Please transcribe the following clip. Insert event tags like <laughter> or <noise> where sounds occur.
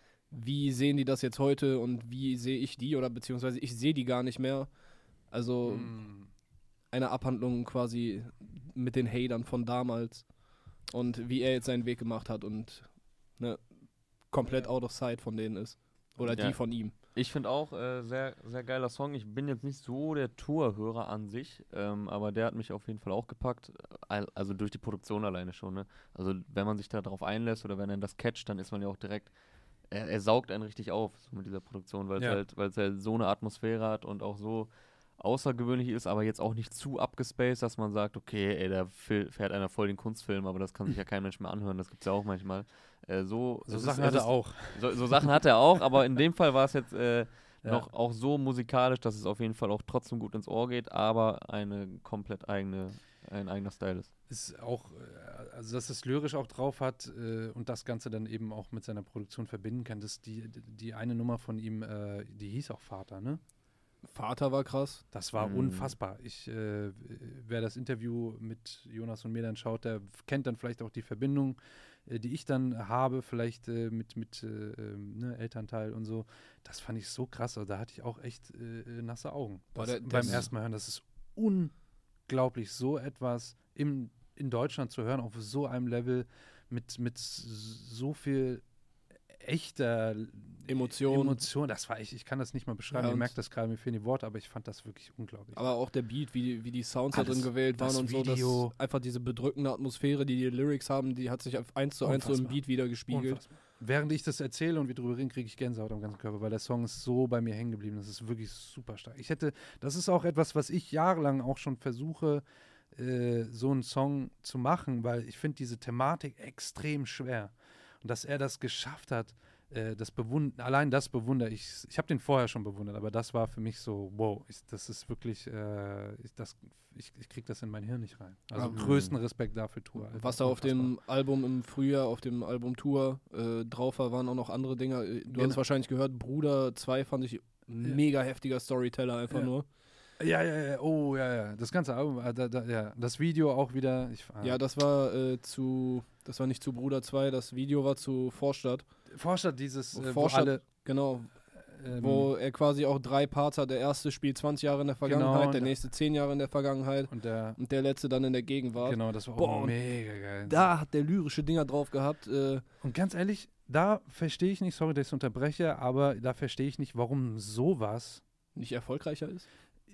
wie sehen die das jetzt heute und wie sehe ich die oder beziehungsweise ich sehe die gar nicht mehr. Also Mm. eine Abhandlung quasi mit den Hatern von damals und wie er jetzt seinen Weg gemacht hat und ne, komplett out of sight von denen ist. Oder Ja. die von ihm. Ich finde auch äh, sehr, sehr geiler Song. Ich bin jetzt nicht so der Tourhörer an sich, ähm, aber der hat mich auf jeden Fall auch gepackt. Al- Also durch die Produktion alleine schon. Ne? Also wenn man sich da drauf einlässt oder wenn er das catcht, dann ist man ja auch direkt. Er, er saugt einen richtig auf so mit dieser Produktion, weil es Ja. halt, weil's halt so eine Atmosphäre hat und auch so außergewöhnlich ist, aber jetzt auch nicht zu abgespaced, dass man sagt, okay, ey, da fährt einer voll den Kunstfilm, aber das kann sich ja kein Mensch mehr anhören. Das gibt es ja auch manchmal. Äh, so So Sachen ist, hat er auch. so, so Sachen hat er auch, aber in dem Fall war es jetzt äh, <laughs> Ja. noch auch so musikalisch, dass es auf jeden Fall auch trotzdem gut ins Ohr geht, aber eine komplett eigene, ein eigener Style ist. ist auch, äh, also dass es lyrisch auch drauf hat äh, und das Ganze dann eben auch mit seiner Produktion verbinden kann. Das die, die eine Nummer von ihm, äh, die hieß auch Vater, ne? Vater war krass. Das war Mhm. unfassbar. Ich, äh, wer das Interview mit Jonas und mir dann schaut, der kennt dann vielleicht auch die Verbindung, äh, die ich dann habe, vielleicht äh, mit, mit äh, ähm, ne, Elternteil und so. Das fand ich so krass. Also da hatte ich auch echt äh, nasse Augen. Das, der- beim ersten Mal hören, das ist unglaublich, so etwas im, in Deutschland zu hören, auf so einem Level mit, mit so viel echter Emotion. Emotion. Das war echt, ich kann das nicht mal beschreiben. Ja, Ihr merkt das gerade, mir fehlen die Worte, aber ich fand das wirklich unglaublich. Aber auch der Beat, wie, die- wie die Sounds da Alles. drin gewählt waren und so, Video. das einfach diese bedrückende Atmosphäre, die die Lyrics haben, die hat sich auf eins zu eins so im. Beat wieder gespiegelt. Unfassbar. Während ich das erzähle und wir drüber reden, kriege ich Gänsehaut am ganzen Körper, weil der Song ist so bei mir hängen geblieben. Das ist wirklich super stark. Ich hätte, das ist auch etwas, was ich jahrelang auch schon versuche, äh, so einen Song zu machen, weil ich finde diese Thematik extrem schwer. Und dass er das geschafft hat, äh, das bewund allein das bewundere ich. Ich habe den vorher schon bewundert, aber das war für mich so, wow, ich, das ist wirklich, äh, ich, das, ich, ich kriege das in mein Hirn nicht rein. Also Mhm. größten Respekt dafür, Tour. Alter. Was da auf dem Album im Frühjahr, auf dem Album Tour äh, drauf war, waren auch noch andere Dinger. Äh, Du hast Genau. es wahrscheinlich gehört, Bruder 2 fand ich mega heftiger Storyteller einfach Ja. nur. Ja, ja, ja, oh, ja, ja. Das ganze Album, äh, da, da, ja. Das Video auch wieder. Ich, ah. Ja, das war äh, zu, das war nicht zu Bruder 2, das Video war zu Vorstadt. Vorstadt dieses, äh, wo Vorstadt, alle. Genau, ähm, wo er quasi auch drei Parts hat. Der erste spielt 20 Jahre in der Vergangenheit, Genau, der nächste 10 Jahre in der Vergangenheit und der, und der letzte dann in der Gegenwart. genau, das war Boah, mega geil. Da hat der lyrische Dinger drauf gehabt. Äh, Und ganz ehrlich, da verstehe ich nicht, sorry, dass ich unterbreche, aber da verstehe ich nicht, warum sowas, nicht erfolgreicher ist.